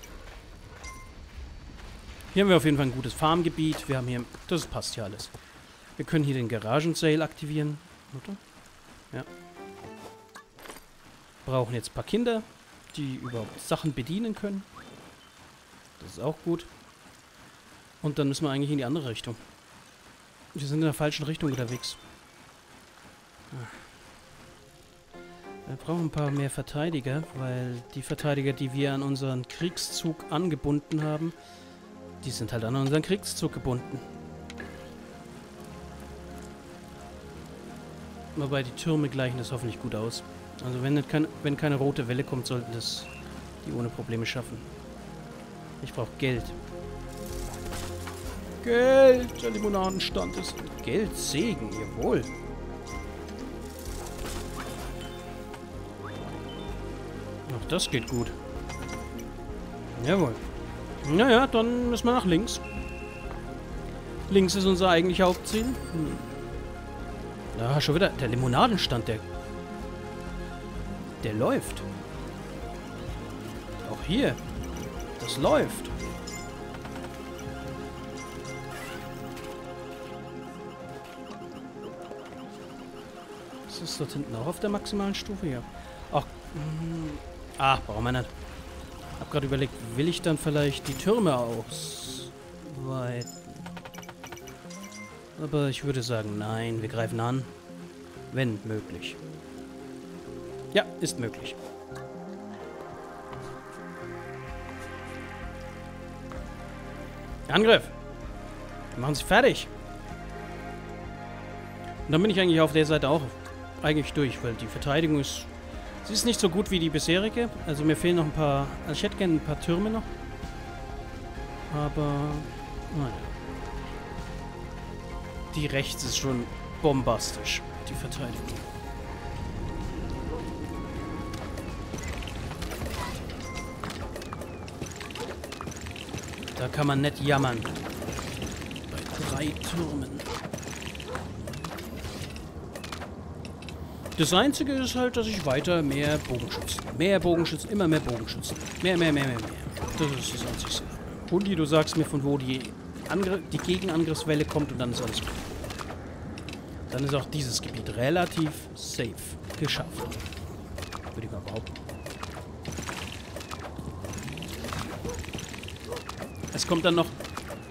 Hier haben wir auf jeden Fall ein gutes Farmgebiet. Wir haben hier, das passt ja alles. Wir können hier den Garagen-Sale aktivieren. Oder? Ja. Brauchen jetzt ein paar Kinder, die überhaupt Sachen bedienen können. Das ist auch gut. Und dann müssen wir eigentlich in die andere Richtung. Wir sind in der falschen Richtung unterwegs. Wir brauchen ein paar mehr Verteidiger, weil die Verteidiger, die wir an unseren Kriegszug angebunden haben, die sind halt an unseren Kriegszug gebunden. Wobei die Türme gleichen das hoffentlich gut aus. Also wenn, kein, wenn keine rote Welle kommt, sollten das die ohne Probleme schaffen. Ich brauche Geld. Geld! Der Limonadenstand ist Geld, Segen, jawohl. Ach, das geht gut. Jawohl. Naja, dann müssen wir nach links. Links ist unser eigentlicher Hauptziel. Hm. Schon wieder. Der Limonadenstand, der... Der läuft. Auch hier. Das läuft. Das dort hinten auch auf der maximalen Stufe? Ja. Ach, hm. Ach, brauchen wir nicht. Hab gerade überlegt, will ich dann vielleicht die Türme ausweiten? Aber ich würde sagen, nein, wir greifen an. Wenn möglich. Ja, ist möglich. Angriff! Wir machen sie fertig. Und dann bin ich eigentlich auf der Seite auch eigentlich durch, weil die Verteidigung ist Sie ist nicht so gut wie die bisherige. Also mir fehlen noch ein paar... Also ich hätte gerne ein paar Türme noch. Aber... Naja. Die rechts ist schon bombastisch. Die Verteidigung. Da kann man nicht jammern. Bei drei Türmen. Das Einzige ist halt, dass ich weiter mehr Bogenschützen. Mehr Bogenschützen, immer mehr Bogenschützen. Mehr, mehr, mehr, mehr, mehr. Das ist das Einzige. Hundi, du sagst mir, von wo die, die Gegenangriffswelle kommt und dann ist alles gut. Dann ist auch dieses Gebiet relativ safe geschafft. Würde ich mal behaupten. Es kommt dann noch...